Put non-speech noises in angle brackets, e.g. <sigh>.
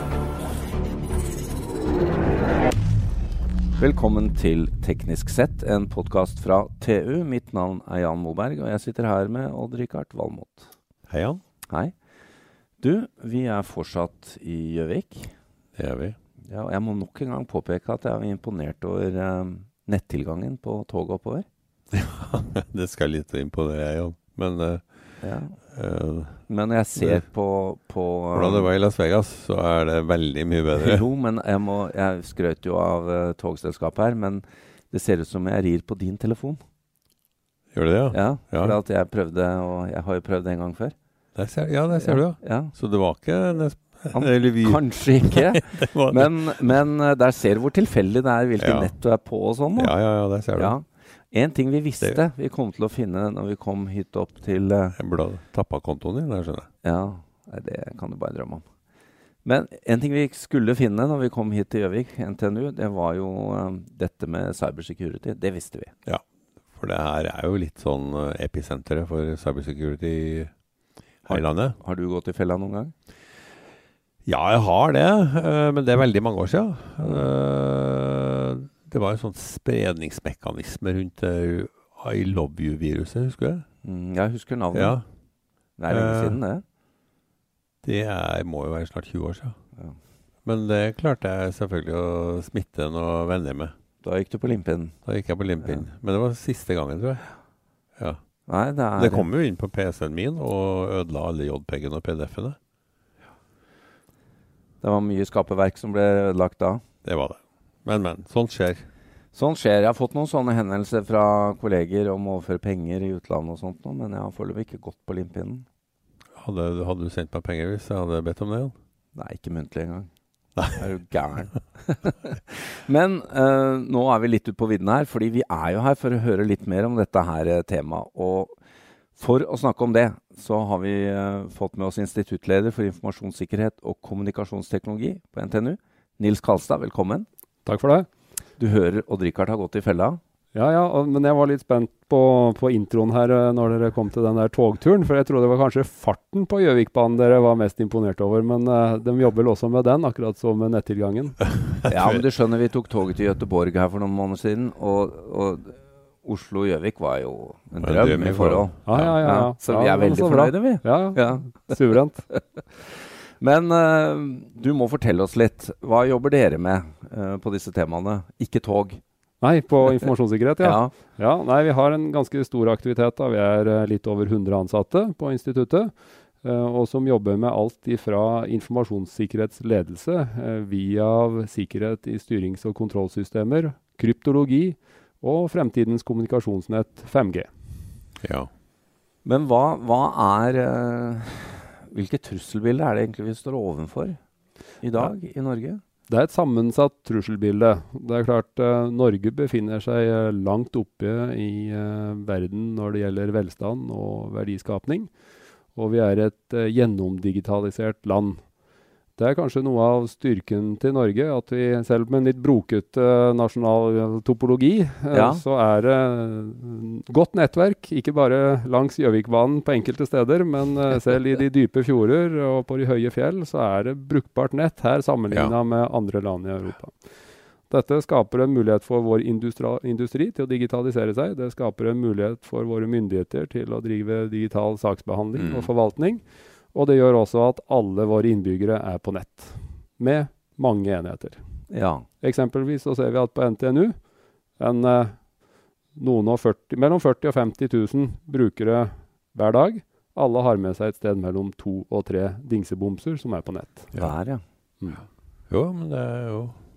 Velkommen til Teknisk sett, en podkast fra TU. Mitt navn er Jan Moberg, og jeg sitter her med Odd-Rikard Valmot. Hei, Jan. Hei. Du, vi er fortsatt i Gjøvik. Det er vi. Ja, og jeg må nok en gang påpeke at jeg er imponert over eh, nettilgangen på toget oppover. <laughs> Ja, det skal litt imponere, jeg òg. Men eh, Ja. Eh, Men jeg ser på, på hvordan det var i Las Vegas, så er det veldig mye bedre. <laughs> Jo, men jeg, må, jeg skrøt jo av uh, togselskapet her, men det ser ut som jeg rir på din telefon. Gjør det det, ja? Ja, Ja. for at jeg prøvde, og jeg har jo prøvd det en gang før. Der ser, ja, der ser du, ja. Ja, Så det var ikke nes- Han- <laughs> Kanskje ikke, <laughs> det men, men eh, der ser du hvor tilfeldig det er hvilket Ja. nett du er på og sånn. Ja, ja, ja, der ser du. Ja. En ting vi visste vi kom til å finne når vi kom hit opp til eh, Jeg burde ha tappa kontoen din det skjønner jeg. Ja, det kan du bare drømme om. Men en ting vi skulle finne når vi kom hit til Gjøvik, NTNU, det var jo eh, dette med cybersecurity. Det visste vi. Ja, For det her er jo litt sånn eh, episenteret for cybersecurity her i landet. Har du gått i fella noen gang? Ja, jeg har det, eh, men det er veldig mange år siden. Det var en sånn spredningsmekanisme rundt uh, I love you-viruset, husker du? Mm, jeg husker navnet. Ja. Det er lenge Eh, siden, det. Det er, må jo være snart 20 år siden. Ja. Men det klarte jeg selvfølgelig å smitte noen venner med. Da gikk du på limpinnen. Da gikk jeg på limpinn. Men det var siste gangen, tror jeg. Ja. Nei, det er Det kom jo inn på PC-en min og ødela alle JPG-ene og PDF-ene. Det var mye skaperverk som ble ødelagt da. Det var det. Men, men. Sånt skjer. Sånn skjer. Jeg har fått noen sånne henvendelser fra kolleger om å overføre penger i utlandet og sånt, nå, men jeg har foreløpig ikke gått på limpinnen. Hadde, hadde du sendt meg penger hvis jeg hadde bedt om det? Nei, ikke muntlig engang. Nei. Er du gæren? <laughs> Men uh, nå er vi litt ute på vidden her, fordi vi er jo her for å høre litt mer om dette her eh, temaet. Og for å snakke om det, så har vi uh, fått med oss instituttleder for informasjonssikkerhet og kommunikasjonsteknologi på NTNU, Nils Kalstad. Velkommen. Takk for det. Du hører Odd-Rikard har gått i fella. Ja, ja, men jeg var litt spent på, på introen her eh, når dere kom til den der togturen. For jeg trodde det var kanskje farten på Gjøvikbanen dere var mest imponert over. Men uh, de jobber vel også med den, akkurat som med nettilgangen. <laughs> Ja, men du skjønner, vi tok toget til Gøteborg her for noen måneder siden, og, og Oslo-Gjøvik var jo en drøm i forhold. Ja, ja, ja. ja. Så Ja, vi er veldig fornøyde, vi. Ja. Suverent. <laughs> Men eh, du må fortelle oss litt. Hva jobber dere med eh, på disse temaene? Ikke tog. Nei, på informasjonssikkerhet, ja. <laughs> Ja. Ja, nei, Vi har en ganske stor aktivitet. da. Vi er eh, litt over 100 ansatte på instituttet. eh, og som jobber med alt ifra informasjonssikkerhetsledelse via sikkerhet i styrings- og kontrollsystemer, kryptologi og fremtidens kommunikasjonsnett 5G. Ja. Men hva, hva er Hvilket trusselbilde er det egentlig vi står overfor i dag i Norge? Det er et sammensatt trusselbilde. Det er klart eh, Norge befinner seg eh, langt oppe i eh, verden når det gjelder velstand og verdiskapning. Og vi er et eh, gjennomdigitalisert land. Det er kanskje noe av styrken til Norge, at vi selv med en litt brokete eh, nasjonal eh, topologi, eh, Ja. så er det godt nettverk. Ikke bare langs Gjøvikbanen på enkelte steder, men <laughs> selv i de dype fjorder og på de høye fjell, så er det brukbart nett her sammenligna med andre land i Europa. Dette skaper en mulighet for vår industri, industri til å digitalisere seg. Det skaper en mulighet for våre myndigheter til å drive digital saksbehandling Mm. og forvaltning. Og det gjør også at alle våre innbyggere er på nett, med mange enheter. Ja. Eksempelvis så ser vi at på NTNU en, eh, noen og 40, mellom 40 og 50 000 brukere hver dag. Alle har med seg et sted mellom to og tre dingsebomser som er på nett. Der, ja. Jo, men det er jo